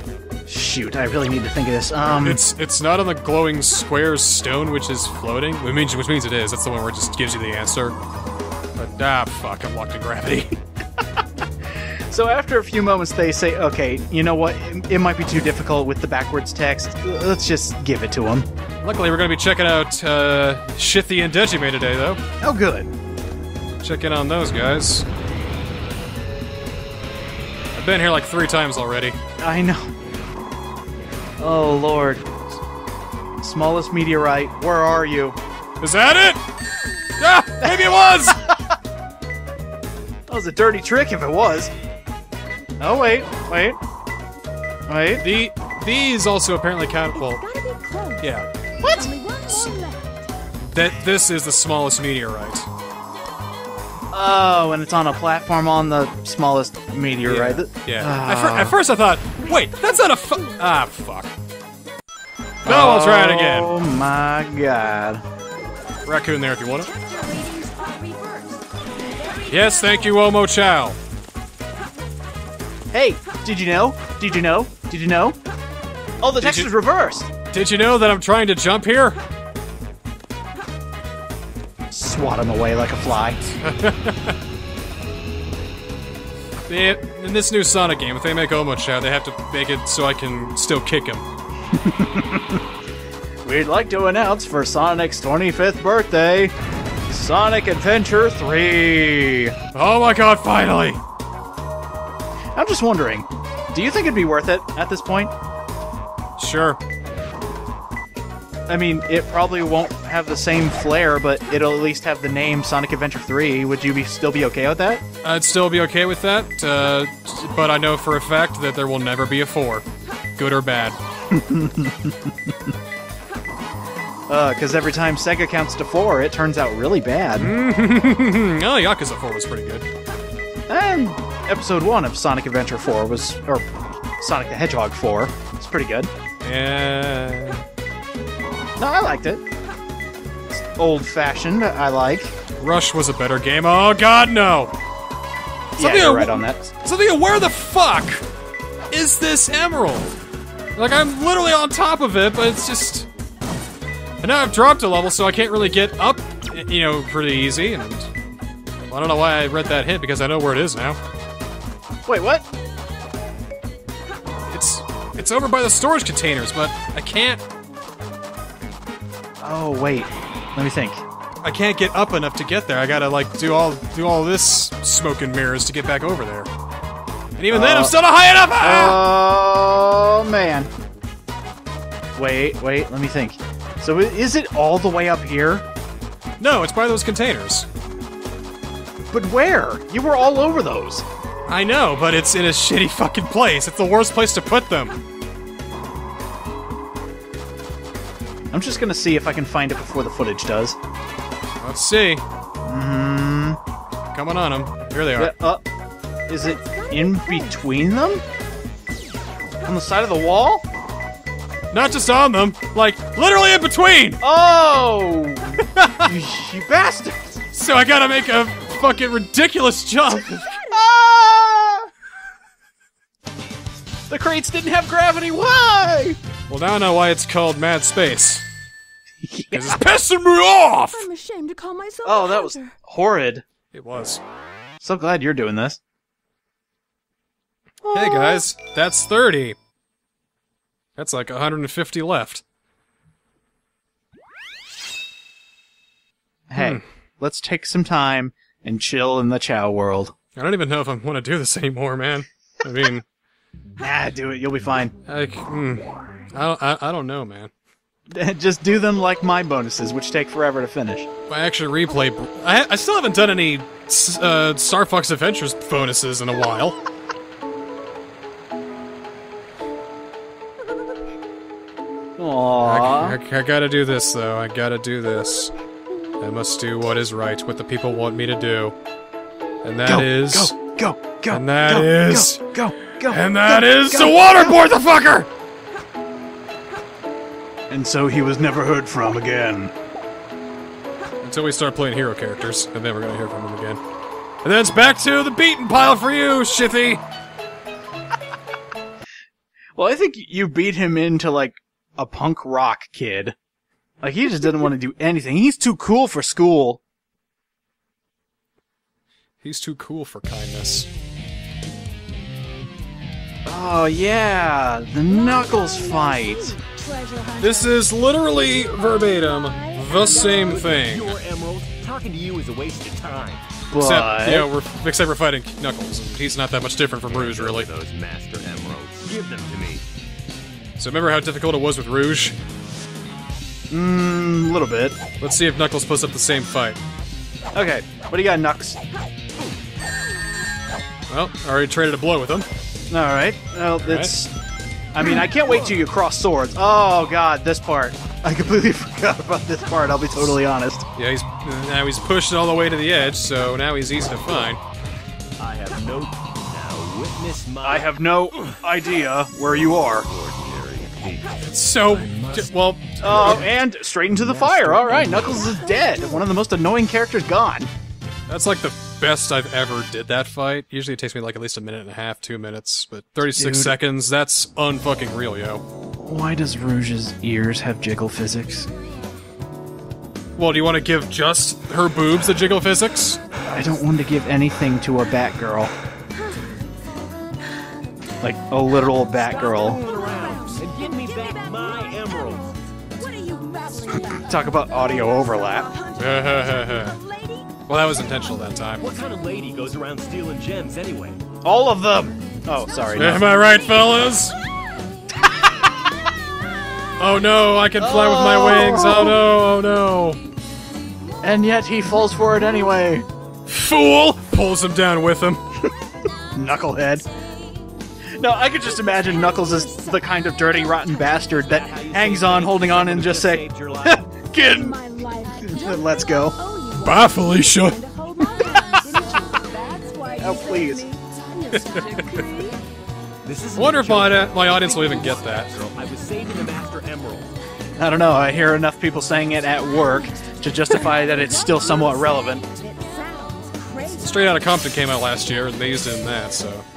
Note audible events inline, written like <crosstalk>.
Shoot, I really need to think of this. Um, It's it's not on the glowing square stone which is floating. Which means which means it is. That's the one where it just gives you the answer. But ah fuck, I'm locked in gravity. <laughs> so after a few moments, they say, "Okay, you know what? It, it might be too difficult with the backwards text. Let's just give it to them." Luckily we're gonna be checking out uh Shithea and Dejime today though. Oh, good. Check in on those guys. I've been here like three times already. I know. Oh Lord. Smallest meteorite. Where are you? Is that it? Ah, maybe it was! <laughs> That was a dirty trick if it was. Oh wait, wait, wait. the these also apparently count It's well gotta be close. yeah. What? Only one more left. That this is the smallest meteorite. Oh, and it's on a platform on the smallest meteorite. Yeah. Ah. At, fir- at first I thought, wait, that's not a fu- ah fuck. No, I'll try it again. Oh my god. Raccoon there if you want it. Texture ratings are reversed. Yes, thank you, Omochao. Hey, did you know? Did you know? Did you know? Oh, the Did text you- is reversed. Did you know that I'm trying to jump here? Swat him away like a fly. <laughs> They, in this new Sonic game, if they make Omochao, they have to make it so I can still kick him. <laughs> We'd like to announce for Sonic's 25th birthday, Sonic Adventure 3. Oh my god, finally! I'm just wondering, do you think it'd be worth it at this point? Sure. I mean, it probably won't have the same flair, but it'll at least have the name Sonic Adventure 3. Would you be still be okay with that? I'd still be okay with that, uh, but I know for a fact that there will never be a 4. Good or bad. <laughs> Uh, because every time Sega counts to four, it turns out really bad. <laughs> Oh, Yakuza 4 was pretty good. And episode one of Sonic Adventure 4 was, or Sonic the Hedgehog 4, it's pretty good. Yeah. No, I liked it. Old fashioned, I like. Rush was a better game. Oh god, no! Yeah, Something you're right on that. Something, where the fuck is this emerald? Like, I'm literally on top of it, but it's just. And now I've dropped a level, so I can't really get up, you know, pretty easy, and. I don't know why I read that hint, because I know where it is now. Wait, what? It's. It's over by the storage containers, but I can't. Oh, wait. Let me think. I can't get up enough to get there. I gotta like do all do all this smoke and mirrors to get back over there. And even then, I'm Uh, still not high enough. Ah! Oh, man. Wait, wait, let me think. So is it all the way up here? No, it's by those containers. But where? You were all over those. I know, but it's in a shitty fucking place. It's the worst place to put them. I'm just gonna see if I can find it before the footage does. Let's see. Mm. Coming on them. Here they are. Yeah, uh, is it in between them? On the side of the wall? Not just on them, like literally in between. Oh! you, <laughs> you bastard! So I gotta make a fucking ridiculous jump. Ah! <laughs> The crates didn't have gravity. Why? well, now I know why it's called Mad Space. <laughs> Because it's pissing me off. I'm ashamed to call myself Oh, that was horrid. It was. So glad you're doing this. Hey guys, that's 30. That's like 150 left. Hey, let's take some time and chill in the Chao world. I don't even know if I want to do this anymore, man. I mean, <laughs> Nah, do it. You'll be fine. like, hmm, I, don't, I, I don't know, man. <laughs> Just do them like my bonuses, which take forever to finish. I actually replay. I, I still haven't done any uh, Star Fox Adventures bonuses in a while. I, Aww. I, I gotta do this, though. I gotta do this. I must do what is right, what the people want me to do. And that Go, is. go, go, go. And that go, is- Go, go, go. And that go, is go, to go. waterboard the fucker! And so he was never heard from again. Until we start playing hero characters, and then we're gonna hear from him again. And then it's back to the beaten pile for you, Shithea! <laughs> Well, I think you beat him into like a punk rock kid. Like he just didn't want to do anything. He's too cool for school. He's too cool for kindness. Oh yeah, the Knuckles fight. This is literally verbatim the same thing. Your emerald. Talking to you is a waste of time. But Except, you know, we're, except we're fighting Knuckles, he's not that much different from Rouge, really. Those master emeralds. Give them to me. So remember how difficult it was with Rouge? Mm, a little bit. Let's see if Knuckles puts up the same fight. Okay, what do you got, Nux? Well, I already traded a blow with him. All right. Well, it's. I mean, I can't wait till you cross swords. Oh God, this part. I completely <laughs> forgot about this part. I'll be totally honest. Yeah, he's now he's pushed all the way to the edge, so now he's easy to find. I have no. Now witness my I have no idea where you are. So, well, Oh, and straight into the fire. All right, Knuckles is dead. One of the most annoying characters gone. that's like the best I've ever did that fight. Usually it takes me like at least a minute and a half, two minutes, but 36 Dude. seconds, that's unfucking real, yo. Why does Rouge's ears have jiggle physics? Well, do you want to give just her boobs the jiggle physics? I don't want to give anything to a Batgirl. Like a literal Batgirl. Talk about audio overlap. <laughs> well, that was intentional that time. What kind of lady goes around stealing gems anyway? All of them! Oh, sorry. <laughs> Am I right, fellas? <laughs> oh no, I can fly with my wings. Oh no, oh no. And yet he falls for it anyway. Fool! Pulls him down with him. Knucklehead. No, I could just imagine Knuckles as the kind of dirty, rotten bastard that hangs on, holding on, and just say, Saved your life. "Kid, My life. <laughs> let's go." Oh, Bye, Felicia. to hold my hand, <laughs> didn't you? That's why you Oh, please. me. Mr. <laughs> Creed. This is I wonder if my, my audience will even get that. I was saving the Master Emerald. I don't know. I hear enough people saying it at work to justify that it's still somewhat relevant. It sounds crazy. Straight Outta Compton came out last year, and they used it in that, so.